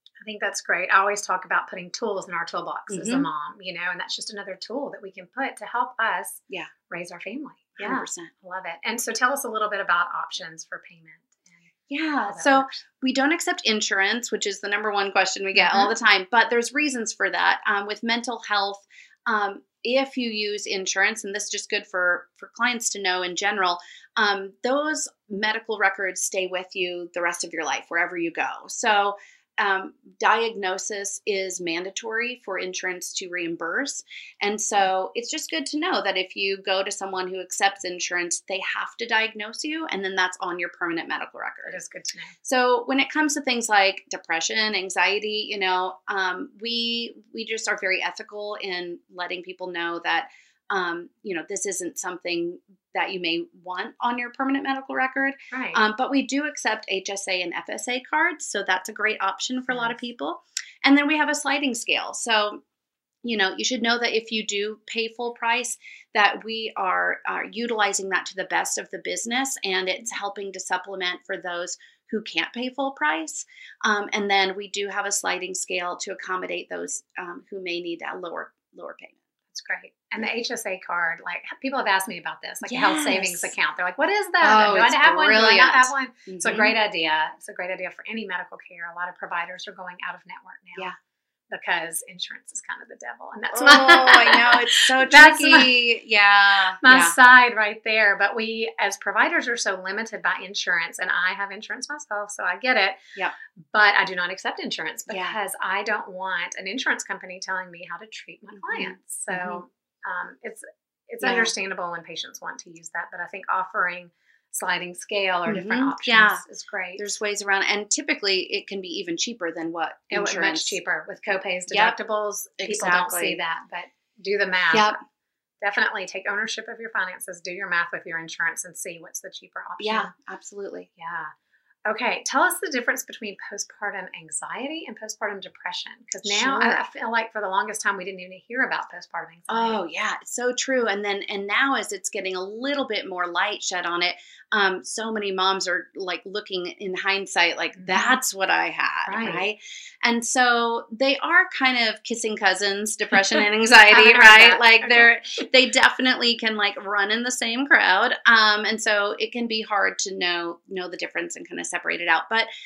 I think that's great. I always talk about putting tools in our toolbox as a Mhm. mom, you know, and that's just another tool that we can put to help us Yeah. raise our family. Yeah. percent. Love it. And so tell us a little bit about options for payment. Yeah. So works. we don't accept insurance, which is the number one question we get all the time. But there's reasons for that. Um, with mental health, um, if you use insurance, and this is just good for for clients to know in general, um, those medical records stay with you the rest of your life wherever you go. So. Um, diagnosis is mandatory for insurance to reimburse. And so it's just good to know that if you go to someone who accepts insurance, they have to diagnose you, and then that's on your permanent medical record. it is good to know. So when it comes to things like depression, anxiety, you know, um, we we just are very ethical in letting people know that um, you know this isn't something that you may want on your permanent medical record. Right. Um, but we do accept HSA and FSA cards, so that's a great option for a lot of people. And then we have a sliding scale. So, you know, you should know that if you do pay full price, that we are, are utilizing that to the best of the business, and it's helping to supplement for those who can't pay full price. Um, and then we do have a sliding scale to accommodate those um, who may need a lower lower payment. That's great. And the HSA card, like people have asked me about this, like a health savings account. They're like, what is that? Oh, Do I it's have one? Do I not have one? It's a mm-hmm. great idea. It's a great idea for any medical care. A lot of providers are going out of network now. Yeah. Because insurance is kind of the devil. And that's Oh, my I know it's so tricky. yeah, my yeah. side right there. But we, as providers, are so limited by insurance, and I have insurance myself, so I get it. Yep. But I do not accept insurance because Yeah. I don't want an insurance company telling me how to treat my Mhm. clients. So Mhm. um, it's it's Yeah. understandable when patients want to use that, but I think offering sliding scale or different Mhm. options Yeah. is great. There's ways around, and typically it can be even cheaper than what it was insurance. much cheaper with copays, Yep. deductibles. People don't see that, but do the math. Yep. Definitely take ownership of your finances. Do your math with your insurance and see what's the cheaper option. Yeah, absolutely. Yeah. Okay. Tell us the difference between postpartum anxiety and postpartum depression. Because now I, Sure. I feel like for the longest time we didn't even hear about postpartum anxiety. Oh yeah, it's so true. And then and now as it's getting a little bit more light shed on it, um, so many moms are like looking in hindsight, like Mhm. that's what I had, Right. right. And so they are kind of kissing cousins, depression and anxiety, right? Like they're they definitely can like run in the same crowd. Um, and so it can be hard to know know the difference and kind of separated out. But